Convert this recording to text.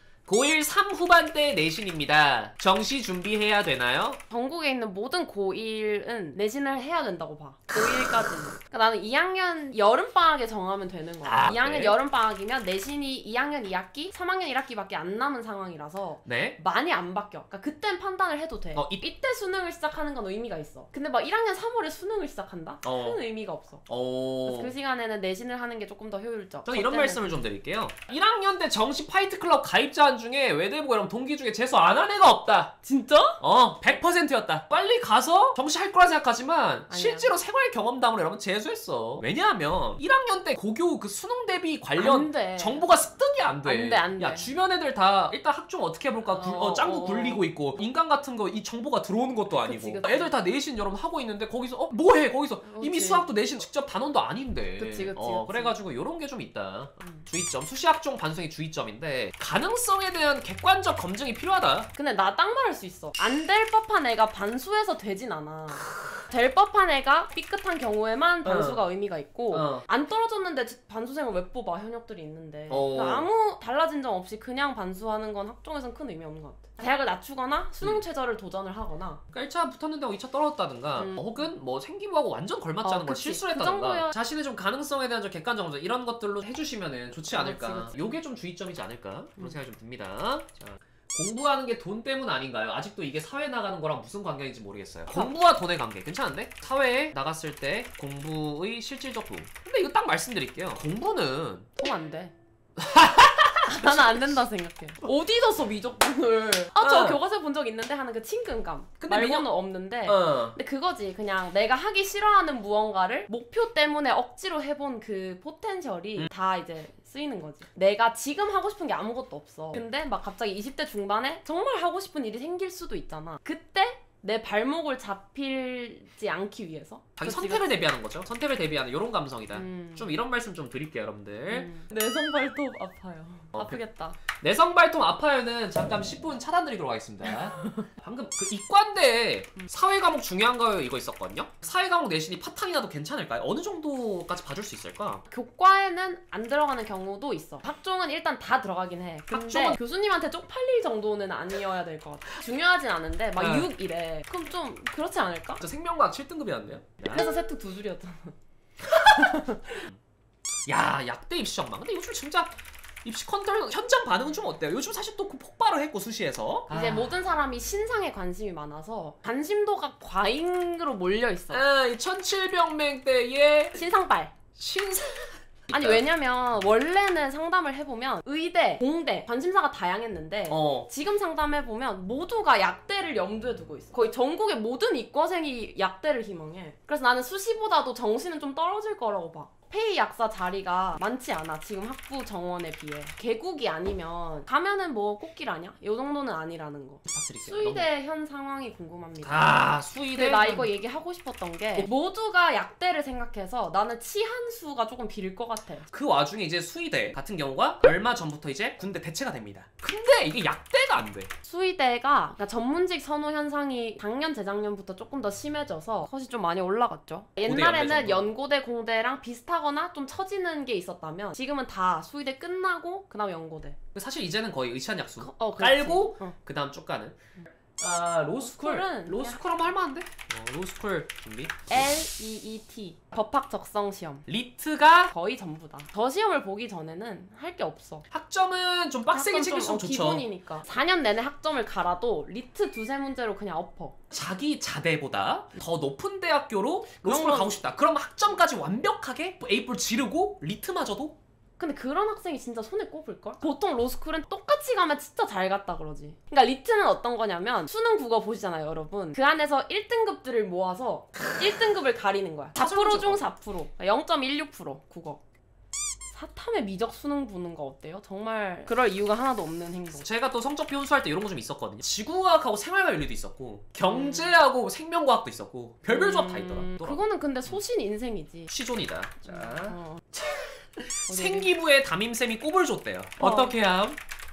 고1 3 후반대 내신입니다. 정시 준비해야 되나요? 전국에 있는 모든 고1은 내신을 해야 된다고 봐. 고1까지는. 그러니까 나는 2학년 여름방학에 정하면 되는 거야. 아, 2학년 그래? 여름방학이면 내신이 2학년 2학기, 3학년 1학기밖에 안 남은 상황이라서 네. 많이 안 바뀌어. 그러니까 그땐 판단을 해도 돼. 어, 이- 이때 수능을 시작하는 건 의미가 있어. 근데 막 1학년 3월에 수능을 시작한다? 어. 큰 의미가 없어. 어. 그 시간에는 내신을 하는 게 조금 더 효율적. 저는 이런 말씀을 좀 드릴게요. 1학년 때 정시 파이트 클럽 가입자 중에 외대부고 이런 동기 중에 재수 안 한 애가 없다. 진짜? 어, 100%였다. 빨리 가서 정시 할 거라 생각하지만 실제로 생활 경험담으로 여러분 재수했어. 왜냐하면 1학년 때 고교 그 수능 대비 관련. 정보가 습득 이안 돼. 안 돼, 안 돼. 야, 주변 애들 다 일단 학종 어떻게 해볼까? 굴- 어, 어, 짱구 어, 굴리고 있고, 인간 같은 거 이 정보가 들어오는 것도 아니고. 그치, 그치. 애들 다 내신 여러분 하고 있는데, 거기서, 어, 뭐해? 거기서. 이미 그치. 수학도 내신 직접 단원도 아닌데. 그치, 그치, 어. 그래가지고 요런 게 좀 있다. 음. 주의점. 수시학종 반성이 주의점인데, 가능성에 대한 객관적 검증이 필요하다. 근데 나 딱 말할 수 있어. 안 될 법한 애가 반수해서 되진 않아. 될 법한 애가 삐끗한 경우에만 반수가 의미가 있고 어. 안 떨어졌는데 반수생을 왜 뽑아 현역들이 있는데 어. 그러니까 아무 달라진 점 없이 그냥 반수하는 건 학종에선 큰 의미 없는 것 같아. 대학을 낮추거나 수능 음. 최저를 도전을 하거나 그러니까 1차 붙었는데 2차 떨어졌다든가 음. 어, 혹은 뭐 생기부하고 완전 걸맞지 어, 않은 걸 그치. 실수를 그 했다든가 정도야. 자신의 좀 가능성에 대한 좀 객관적 검증 이런 것들로 해주시면 좋지 어, 않을까 그치, 그치. 요게 좀 주의점이지 않을까 그런 음. 생각이 좀 듭니다 자, 공부하는 게 돈 때문 아닌가요? 아직도 이게 사회 나가는 거랑 무슨 관계인지 모르겠어요 공부와 돈의 관계 괜찮은데? 사회에 나갔을 때 공부의 실질적 도움 근데 이거 딱 말씀드릴게요 공부는 통안 돼. 나는 안 된다 생각해. 어디다 써 미적분을? 아저 어. 교과서 본 적 있는데 하는 그 친근감. 근데 말고는 왜냐- 없는데. 어 근데 그거지 그냥 내가 하기 싫어하는 무언가를 목표 때문에 억지로 해본 그 포텐셜이 음. 다 이제 쓰이는 거지 내가 지금 하고 싶은 게 아무것도 없어 근데 막 갑자기 20대 중반에 정말 하고 싶은 일이 생길 수도 있잖아 그때 내 발목을 잡힐지 않기 위해서. 자기 그치, 선택을 대비하는 거죠. 선택을 대비하는 이런 감성이다. 음. 좀 이런 말씀 좀 드릴게요, 여러분들. 음. 내성 발톱 아파요. 어, 아프겠다. 내성 발톱 아파요는 잠깐 10분 차단드리도록 하겠습니다. 방금 그 이과인데 사회 과목 중요한 거요 이거 있었거든요. 사회 과목 내신이 파탄이 나도 괜찮을까요? 어느 정도까지 봐줄 수 있을까? 교과에는 안 들어가는 경우도 있어. 학종은 일단 다 들어가긴 해. 근데 학종은- 교수님한테 쪽팔릴 정도는 아니어야 될 것 같아. 중요하진 않은데 막 네. 6 이래. 그럼 좀 그렇지 않을까? 저 생명과학 7등급이었는데요. 그래서 세트 두 줄이었잖아. 야 약대 입시 전망. 근데 요즘 진짜 입시 컨트롤 현장 반응은 좀 어때요? 요즘 사실 또그 폭발을 했고 수시에서 이제 아. 모든 사람이 신상에 관심이 많아서 관심도가 과잉으로 몰려 있어. 아, 이 천칠병맹 때의 신상빨. 신사 아니 왜냐면 원래는 상담을 해보면 의대, 공대 관심사가 다양했는데 어 지금 상담해 보면 모두가 약대를 염두에 두고 있어. 거의 전국의 모든 이과생이 약대를 희망해. 그래서 나는 수시보다도 정시는 좀 떨어질 거라고 봐. 페이 약사 자리가 많지 않아. 지금 학부 정원에 비해. 개국이 아니면 가면은 뭐 꽃길 아니야? 요 정도는 아니라는 거. 부탁드릴게요. 수의대 현 상황이 궁금합니다. 아 근데 수의대 나 이거 얘기하고 싶었던 게 모두가 약대를 생각해서 나는 치한수가 조금 비릴 것 같아. 그 와중에 이제 수의대 같은 경우가 얼마 전부터 이제 군대 대체가 됩니다. 근데 이게 약대가 안 돼. 수의대가 그러니까 전문직 선호 현상이 작년 재작년부터 조금 더 심해져서 컷이 좀 많이 올라갔죠. 연대 옛날에는 정도. 연고대 공대랑 비슷하 거나 좀 처지는 게 있었다면 지금은 다 수의대 끝나고 그다음 연고대. 사실 이제는 거의 의찬 약수 어, 그렇지. 깔고 어. 그 다음 쭉 가는. 아 로스쿨. 로스쿨은 로스쿨 한번 할만한데? 어, 로스쿨 준비. L E E T 법학 적성 시험 리트가 거의 전부다. 저 시험을 보기 전에는 할 게 없어. 학점은 좀 빡세게 학점 챙길 좀, 수 어, 좋죠. 기본이니까. 4년 내내 학점을 갈아도 리트 두세 문제로 그냥 엎어. 자기 자대보다 더 높은 대학교로 로스쿨 건- 가고 싶다. 그럼 학점까지 완벽하게 에이플 지르고 리트마저도 근데 그런 학생이 진짜 손에 꼽을걸? 보통 로스쿨은 똑같이 가면 진짜 잘 갔다 그러지. 그러니까 리트는 어떤 거냐면 수능 국어 보시잖아요, 여러분. 그 안에서 1등급들을 모아서 1등급을 가리는 거야. 4%중 4%. 0.16% 국어. 사탐에 미적 수능 보는 거 어때요? 정말 그럴 이유가 하나도 없는 행동. 제가 또 성적표 훈수할 때 이런 거 좀 있었거든요. 지구과학하고 생활과 윤리도 있었고 경제하고 생명과학도 있었고 별별 조합 다 있더라. 음, 또 그거는 근데 소신 인생이지. 시존이다. 자 어. 생기부에 담임쌤이 꼽을 줬대요. 어. 어떻게 함?